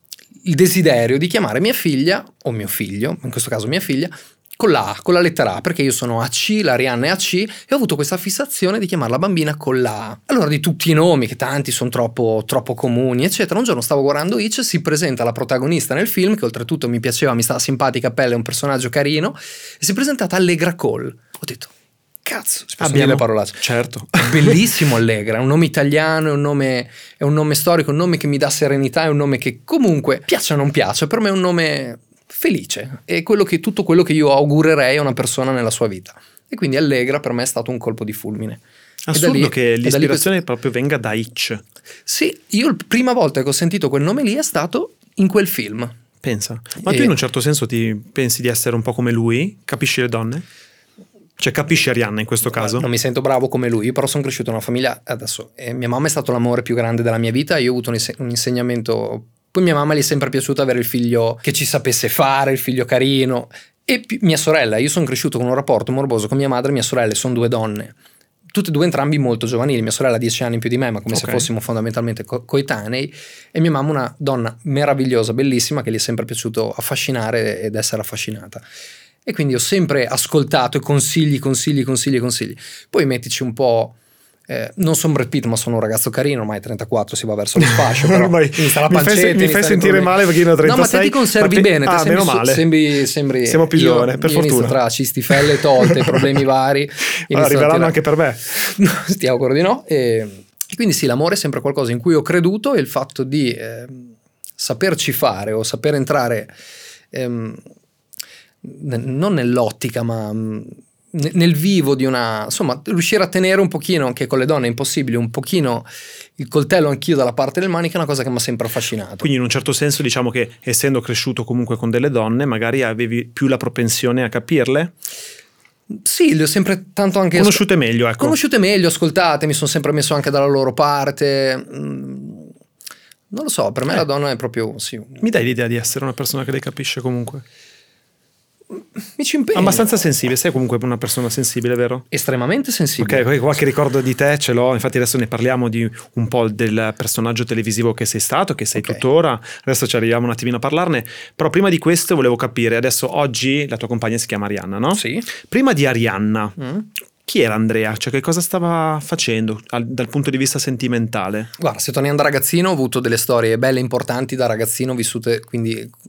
il desiderio di chiamare mia figlia, o mio figlio, in questo caso mia figlia, con la A, con la lettera A, perché io sono AC, la Rihanna è AC, e ho avuto questa fissazione di chiamare la bambina con la A. Allora, di tutti i nomi, che tanti sono troppo, troppo comuni, eccetera, un giorno stavo guardando Hitch, si presenta la protagonista nel film, che oltretutto mi piaceva, mi stava simpatica, a pelle, è un personaggio carino, e si è presentata Allegra Cole. Ho detto, cazzo, possono dire le parolacce. Certo. Bellissimo Allegra, è un nome italiano, è un nome, è un nome storico, un nome che mi dà serenità, è un nome che comunque piace o non piace, per me è un nome felice, è quello che, tutto quello che io augurerei a una persona nella sua vita. E quindi Allegra per me è stato un colpo di fulmine. Assurdo lì- che e da lì l'ispirazione proprio venga da Hitch. Sì, io la prima volta che ho sentito quel nome lì è stato in quel film. Pensa. Ma E- tu in un certo senso ti pensi di essere un po' come lui? Capisci le donne? Cioè capisci Arianna in questo caso? Non mi sento bravo come lui, però sono cresciuto in una famiglia adesso. eh, mia mamma è stato l'amore più grande della mia vita. Io ho avuto un, inse- un insegnamento. Poi mia mamma gli è sempre piaciuto avere il figlio che ci sapesse fare, il figlio carino. E pi- mia sorella, io sono cresciuto con un rapporto morboso con mia madre e mia sorella, sono due donne, tutte e due entrambi molto giovanili, mia sorella ha dieci anni in più di me, ma come se Ok. fossimo fondamentalmente co- coetanei, e mia mamma una donna meravigliosa, bellissima, che gli è sempre piaciuto affascinare ed essere affascinata. E quindi ho sempre ascoltato consigli, consigli, consigli, consigli. Poi mettici un po'... eh, non sono Brad Pitt, ma sono un ragazzo carino, ormai 34 si va verso lo sfascio, però Ormai inizia la mi fai- pancetta, mi fai iniziano i sentire problemi. male perché io ne ho No, ma te 36, ti conservi te- bene, ah, sembri, meno male. sembri, sembri- Siamo più io- giovani, per io fortuna. tra cistifelle tolte, problemi vari. Allora, inizio a arriveranno anche per me. No, ti auguro di no. E, e quindi sì, l'amore è sempre qualcosa in cui ho creduto e il fatto di ehm, saperci fare o saper entrare ehm, non nell'ottica, ma mm, nel vivo di una... insomma, riuscire a tenere un pochino, anche con le donne è impossibile, un pochino il coltello anch'io dalla parte del manico è una cosa che mi ha sempre affascinato. Quindi in un certo senso diciamo che essendo cresciuto comunque con delle donne, magari avevi più la propensione a capirle, sì, le ho sempre tanto anche... conosciute meglio, ecco. Conosciute meglio, ascoltate, mi sono sempre messo anche dalla loro parte. Non lo so, per me Eh. la donna è proprio. Sì, Mi dai l'idea di essere una persona che le capisce comunque? Mi ci impegno. Abbastanza sensibile, sei comunque una persona sensibile, vero? Estremamente sensibile. Ok, qualche ricordo di te ce l'ho, infatti adesso ne parliamo di un po' del personaggio televisivo che sei stato, che sei Ok. tuttora, adesso ci arriviamo un attimino a parlarne, però prima di questo volevo capire, adesso oggi la tua compagna si chiama Arianna, no? Sì. Prima di Arianna, Mm. chi era Andrea? Cioè che cosa stava facendo al- dal punto di vista sentimentale? Guarda, se tornando da ragazzino ho avuto delle storie belle e importanti da ragazzino vissute quindi